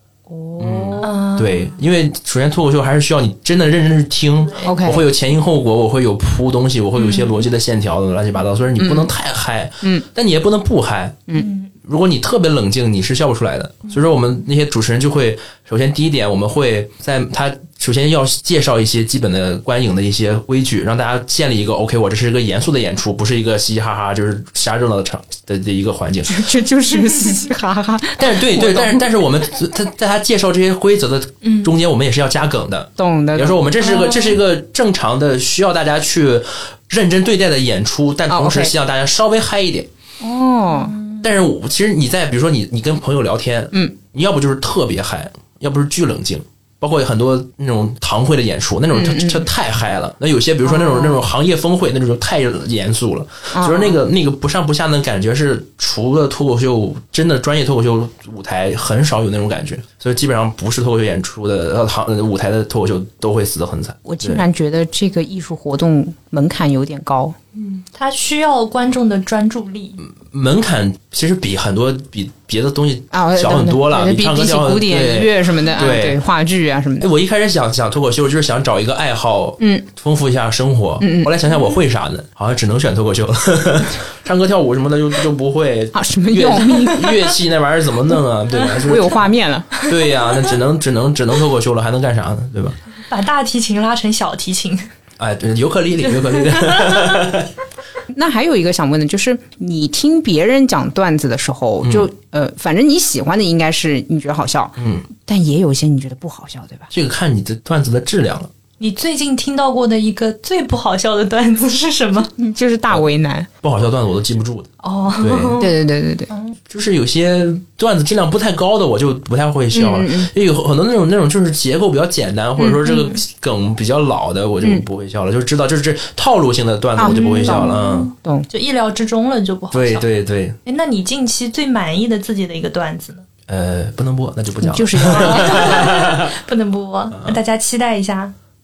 嗯，对，因为首先脱口秀还是需要你真的认真地去听， OK 我会有前因后果，我会有铺东西，我会有一些逻辑的线条，乱七八糟。所以你不能太嗨，嗯，但你也不能不嗨，嗯。如果你特别冷静，你是笑不出来的。所以说，我们那些主持人就会，首先第一点，我们会在他首先要介绍一些基本的观影的一些规矩，让大家建立一个 OK，我这是一个严肃的演出，不是一个嘻嘻哈哈就是瞎热闹的场的的一个环境。 这就是嘻嘻哈哈，但是对对，但是但是我们他在他介绍这些规则的中间，我们也是要加梗的。懂的哦比如。说，我们这是个这是一个正常的需要大家去认真对待的演出，但哦同时 OK 希望大家稍微嗨一点。哦，但是我其实你在比如说你你跟朋友聊天，嗯，你要不就是特别嗨，要不是巨冷静。包括很多那种堂会的演出，那嗯种他他太嗨了。那有些比如说那种哦那种行业峰会，那种就太严肃了。就是那哦个那个不上不下的感觉，是除了脱口秀，真的专业脱口秀舞台很少有那种感觉。所以基本上不是脱口秀演出的呃行舞台的脱口秀都会死得很惨。我竟然觉得这个艺术活动门槛有点高。他需要观众的专注力，门槛其实比很多比别的东西啊，小很多了，对比比唱歌比起跳古典音对。乐什么的，啊对对话剧啊什么哎的，我一开始想想脱口秀，就是想找一个爱好，嗯，丰富一下生活。嗯嗯后来想想我会啥呢？好像只能选脱口秀了， 唱歌跳舞什么的就就不会。啊什么乐用？乐器那玩意儿怎么弄啊？对吧？就是 我有画面了， 对呀、那只能只能只能脱口秀了，还能干啥呢？对吧？把大提琴拉成小提琴，哎，对，尤克里里，尤克里里， 那还有一个想问的，就是你听别人讲段子的时候，嗯就、呃，反正你喜欢的应该是你觉得好笑，嗯，但也有一些你觉得不好笑，对吧？这个看你的段子的质量了。你最近听到过的一个最不好笑的段子是什么？就是大为难。不好笑段子我都记不住的， 哦，对，对对对对对，就是有些段子质量不太高的，我就不太会笑了。因为有很多那种那种就是结构比较简单，或者说这个梗比较老的，我就不会笑了。就知道就是这套路性的段啊子，我就不会笑了。嗯懂。就意料之中了，就不好笑。对对对，诶那你近期最满意的自己的一个段子 呢？呃，不能播，那就不讲了。就是这样不能播，那大家期待一下。